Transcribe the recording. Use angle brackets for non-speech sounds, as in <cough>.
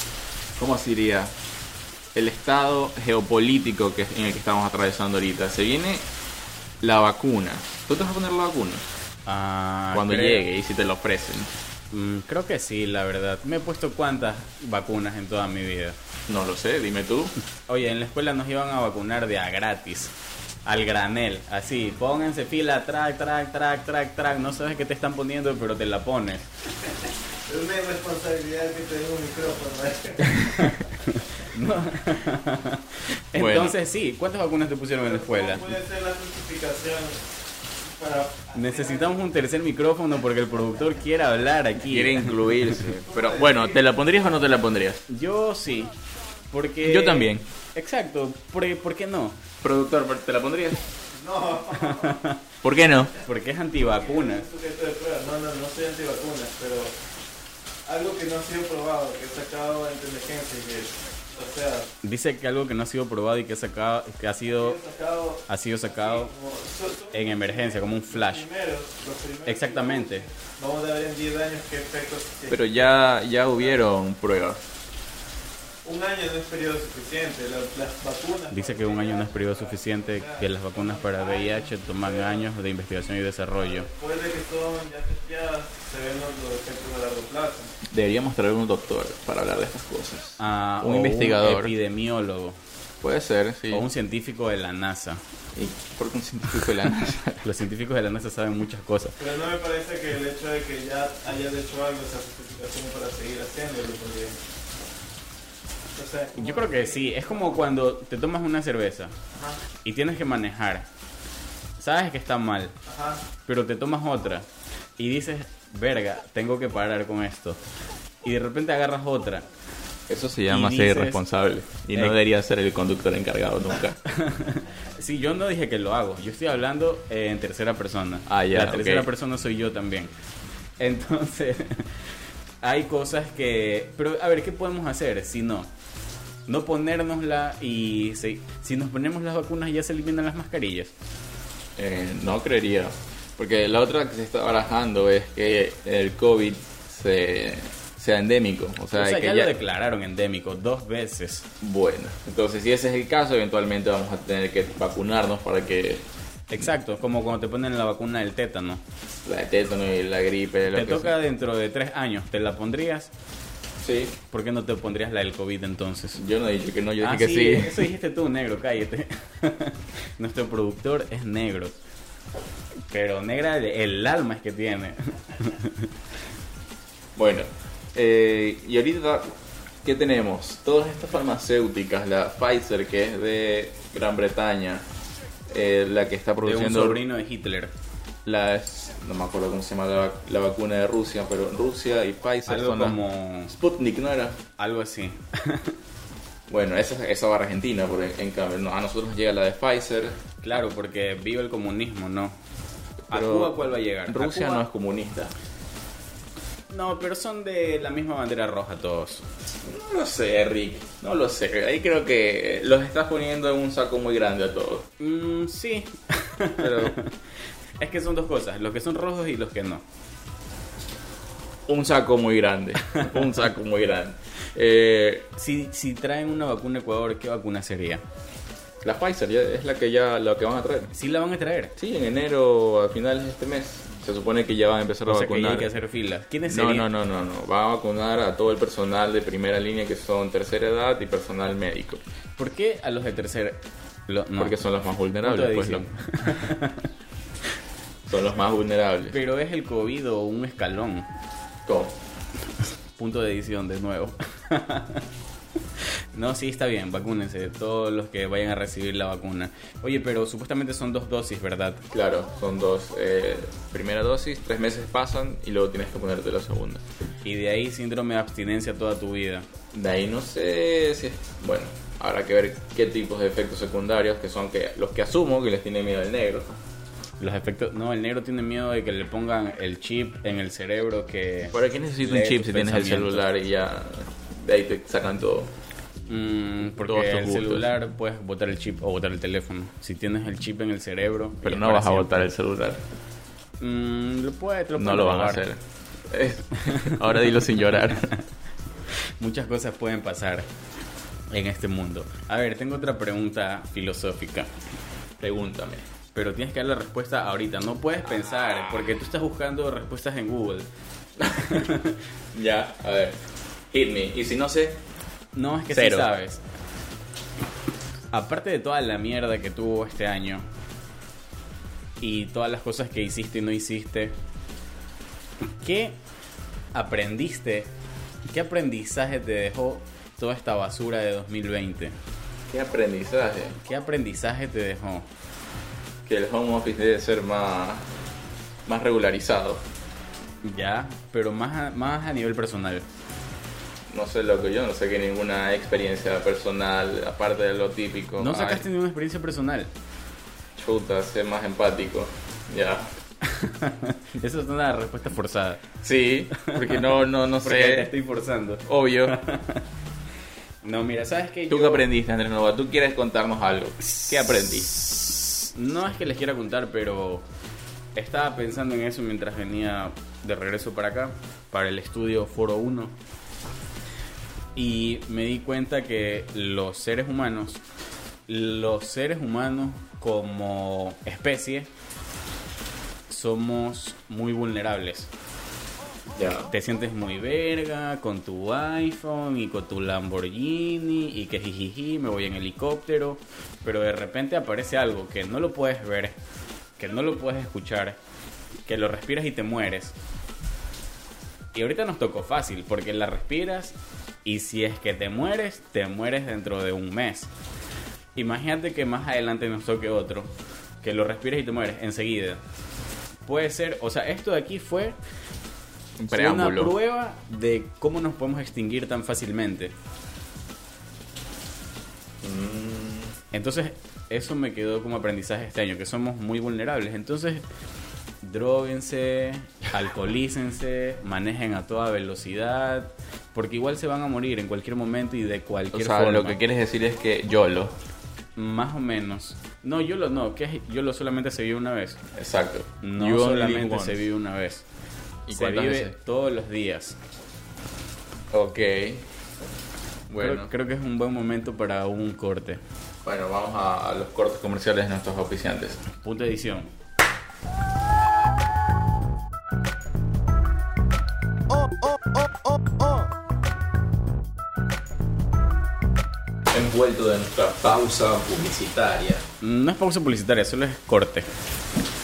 ¿Cómo se diría? El estado geopolítico que, en el que estamos atravesando ahorita. Se viene la vacuna. ¿Tú te vas a poner la vacuna? Ah, Cuando creo- llegue y si te la ofrecen. Mm, creo que sí, la verdad. Me he puesto cuántas vacunas en toda mi vida. No lo sé, dime tú. <laughs> Oye, en la escuela nos iban a vacunar de a gratis. Al granel, así, pónganse fila, track, track, track, track, track. No sabes qué te están poniendo, pero te la pones. Es una irresponsabilidad que te un micrófono. ¿eh? <laughs> No. Bueno. Entonces sí, ¿cuántas vacunas te pusieron en la escuela? ¿Cómo puede ser la justificación. Necesitamos un tercer micrófono porque el productor quiere hablar aquí. Quiere incluirse. Pero bueno, ¿te la pondrías o no te la pondrías? Yo sí. Porque... Yo también. Exacto. ¿Por, ¿por qué no? Productor, ¿te la pondrías? <laughs> No, <laughs> ¿Por qué no? Porque es antivacunas. No, no, no soy antivacunas, pero algo que no ha sido probado, que he sacado en emergencia y que, o sea, Dice que algo que no ha sido probado y que, ha sacado, que ha, sido, sacado ha sido sacado como, so- so- en emergencia, como un flash. Los primeros, los primeros Exactamente. Vamos a ver en 10 años qué efectos. Pero ya, ya hubieron pruebas. Un año no es periodo suficiente. la- las vacunas. Dice que un año no es periodo suficiente, que las vacunas para VIH toman años de investigación y desarrollo. Después de que son ya testeadas, se ven los efectos a largo plazo. Deberíamos traer un doctor para hablar de estas cosas. Ah, Un o investigador. Un epidemiólogo. Puede ser, sí. O un científico de la NASA. ¿Y por qué un científico de la <laughs> NASA? Los científicos de la NASA saben muchas cosas. Pero no me parece que el hecho de que ya hayas hecho algo sea justificación para seguir haciéndolo. Porque, o sea, Yo creo que sí. Es como cuando te tomas una cerveza Ajá, y tienes que manejar. Sabes que está mal, ajá. pero te tomas otra y dices, verga, tengo que parar con esto. Y de repente agarras otra. Eso se llama ser irresponsable. Y no Eh. debería ser el conductor encargado nunca. <laughs> Sí, yo no dije que lo hago. Yo estoy hablando eh, en tercera persona. Ah, ya, La tercera ok. persona soy yo también. <laughs> Entonces, <laughs> hay cosas que... Pero, a ver, ¿qué podemos hacer si no? No ponérnosla y si, si nos ponemos las vacunas ya se eliminan las mascarillas. Eh, no creería. Porque la otra que se está barajando es que el COVID se, sea endémico. O sea, o sea, que ya, ya- lo declararon endémico dos veces. Bueno, entonces si ese es el caso, eventualmente vamos a tener que vacunarnos para que Exacto, como cuando te ponen la vacuna del tétano. la de tétano y la gripe, lo Te que toca dentro de tres años, ¿te la pondrías? Sí, ¿Por qué no te pondrías la del COVID entonces? yo no he dicho que no, yo Ah, dije que sí. Eso dijiste tú, negro, cállate. <laughs> Nuestro productor es negro. Pero negra el, alma es que tiene. <laughs> Bueno, eh, y ahorita, ¿qué tenemos? Todas estas farmacéuticas, la Pfizer, que es de Gran Bretaña, eh, la que está De un produciendo sobrino de Hitler. las, no me acuerdo cómo se llama la, la vacuna de Rusia, pero Rusia y Pfizer Algo son como... Sputnik, ¿no era? Algo así. <laughs> Bueno, esa, esa va a Argentina, porque en cambio no, a nosotros nos llega la de Pfizer. Claro, porque vive el comunismo, ¿no? ¿A Cuba cuál va a llegar? ¿A Rusia Cuba? no es comunista. No, pero son de la misma bandera roja todos. No lo sé, Rick. No lo sé. Ahí creo que los estás poniendo en un saco muy grande a todos. Mm, sí. <laughs> Pero Es que son dos cosas, los que son rojos y los que no. un saco muy grande. Un saco muy grande. Eh, Si, si traen una vacuna a Ecuador, ¿qué vacuna sería? la Pfizer ya es la que ya la que van a traer. Sí la van a traer. Sí, en enero, a finales de este mes, se supone que ya van a empezar a que vacunar. hay que hacer filas. ¿Quiénes No, serían? no, no, no, no. Va a vacunar a todo el personal de primera línea que son tercera edad y personal médico. ¿Por qué a los de tercer? lo- no. Porque son los más vulnerables. Pues, loco. <laughs> son los más vulnerables. Pero es el COVID o un escalón. ¿Cómo? Punto de edición de nuevo. <laughs> no, sí, está bien, vacúnense. Todos los que vayan a recibir la vacuna. Oye, pero supuestamente son dos dosis, ¿verdad? Claro, son dos. eh, primera dosis, tres meses pasan y luego tienes que ponerte la segunda. Y de ahí síndrome de abstinencia toda tu vida. De ahí no sé si es... Bueno, habrá que ver qué tipos de efectos secundarios que son que los que asumo que les tiene miedo el negro. Los efectos. No, el negro tiene miedo de que le pongan el chip en el cerebro que. ¿Para qué necesitas un chip si tienes el celular y ya de ahí te sacan todo? Mm, Todos porque tus el gustos. celular puedes botar el chip o botar el teléfono. Si tienes el chip en el cerebro. Pero no vas a siempre. botar el celular. Mm, lo puede, te lo No lo van a hacer. <laughs> Ahora dilo sin llorar. Muchas cosas pueden pasar en este mundo. A ver, tengo otra pregunta filosófica. Pregúntame. Pero tienes que dar la respuesta ahorita. No puedes pensar, porque tú estás buscando respuestas en Google. <laughs> Ya, a ver. Hit me. Y si no sé, No, es que Cero. sí sabes. Aparte de toda la mierda que tuvo este año y todas las cosas que hiciste y no hiciste, ¿qué aprendiste? ¿Qué aprendizaje te dejó toda esta basura de 2020? qué aprendizaje. ¿Qué aprendizaje te dejó? Que el home office debe ser más más regularizado. Ya, pero más a, más a nivel personal. No sé lo que yo no saqué ninguna experiencia personal, aparte de lo típico. No Ay, sacaste ninguna experiencia personal. Chuta, sé más empático. Ya. <laughs> Esa es una respuesta forzada. Sí, porque no, no, no <laughs> Porque te sé. estoy forzando. Obvio. <laughs> No, mira, ¿sabes qué? ¿Tú Yo- qué aprendiste, Andrés Nova? ¿Tú quieres contarnos algo? ¿Qué No es que les quiera contar, pero estaba pensando en eso mientras venía de regreso para acá, para el estudio Foro 1. Y me di cuenta que los seres humanos, los seres humanos como especie, somos muy vulnerables. Te sientes muy verga con tu iPhone y con tu Lamborghini y que jijiji, me voy en helicóptero, pero de repente aparece algo que no lo puedes ver, que no lo puedes escuchar, que lo respiras y te mueres. Y ahorita nos tocó fácil, porque la respiras y si es que te mueres, te mueres dentro de un mes. Imagínate que más adelante nos toque otro, que lo respiras y te mueres enseguida. Puede ser, o sea, esto de aquí fue Un preámbulo. una prueba de cómo nos podemos extinguir tan fácilmente. Mm, Entonces, eso me quedó como aprendizaje este año, que somos muy vulnerables. Entonces, droguense, alcoholícense, <laughs> manejen a toda velocidad, porque igual se van a morir en cualquier momento y de o cualquier sea, forma. lo que quieres decir es que YOLO. Más o menos. No, yo lo no, que es- yo lo solamente se vive una vez. Exacto. No You solamente se vive una vez. ¿Y se vive veces? todos los días. Ok. Creo- Bueno, creo que es un buen momento para un corte. bueno, vamos a, a los cortes comerciales de nuestros oficiantes. Punto de edición. Envuelto de nuestra pausa publicitaria. No es pausa publicitaria, solo es corte.